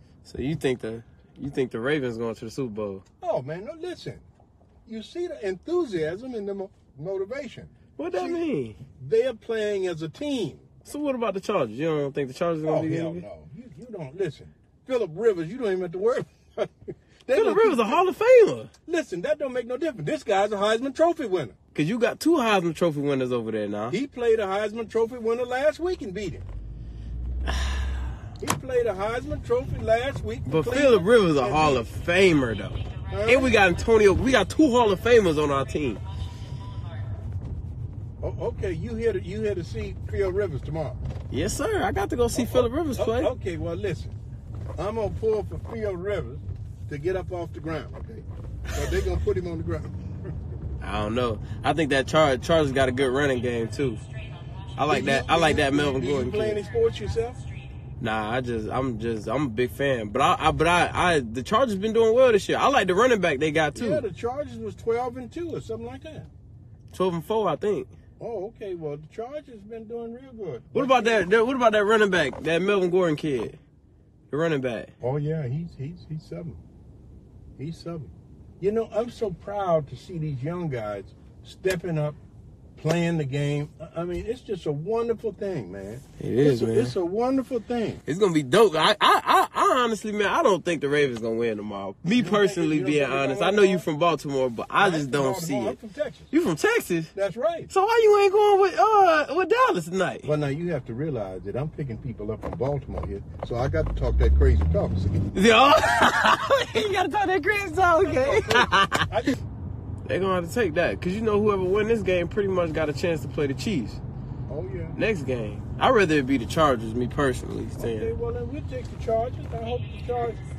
So you think the you think the Ravens going to the Super Bowl? Oh man, no, listen. You see the enthusiasm and the mo- motivation. What that See, mean? They're playing as a team. So what about the Chargers? You don't think the Chargers are gonna oh, be Oh hell no, you, you don't listen. Philip Rivers, you don't even have to worry. about it. They Philip gonna Rivers a Hall of Famer. Listen, that don't make no difference. This guy's a Heisman Trophy winner. Cause you got two Heisman Trophy winners over there now. He played a Heisman Trophy winner last week and beat him. He played a Heisman Trophy last week. But for Philip Rivers a Hall of Famer though. Huh? And we got Antonio. We got two Hall of Famers on our team. Oh, okay, you here to you here to see Phil Rivers tomorrow. Yes, sir. I got to go see Philip oh, oh, Rivers Oh, play. okay, well listen, I'm gonna pull for Phil Rivers to get up off the ground. Okay, but they're gonna put him on the ground. I don't know. I think that Char- Chargers got a good running game too. I like that. I like that Melvin do Gordon You play any sports yourself? Nah, I just, I'm just, I'm a big fan. But I, I but I, I, the Chargers been doing well this year. I like the running back they got too. Yeah, the Chargers was 12 and two or something like that. Twelve and four, I think. Oh, okay. Well, the Chargers been doing real good. What about that, that? What about that running back? That Melvin Gordon kid, the running back. Oh yeah, he's he's he's seven. He's seven. You know, I'm so proud to see these young guys stepping up, playing the game. I- I mean, it's just a wonderful thing, man. It is, it's a, man. It's a wonderful thing. It's gonna be dope. I, I, I, I honestly, man, I don't think the Ravens gonna win tomorrow. Me don't personally, you being honest, I know you from Baltimore, but I just I'm don't see it. I'm from Texas. You from Texas? That's right. So why you ain't going with uh with Dallas tonight? Well, now you have to realize that I'm picking people up from Baltimore here, so I got to talk that crazy talk. Yo, you gotta talk that crazy talk, okay? They're gonna have to take that because you know whoever win this game pretty much got a chance to play the Chiefs oh yeah. next game. I'd rather it be the Chargers, me personally. Saying. Okay, well then we'll take the Chargers. I hope the Chargers.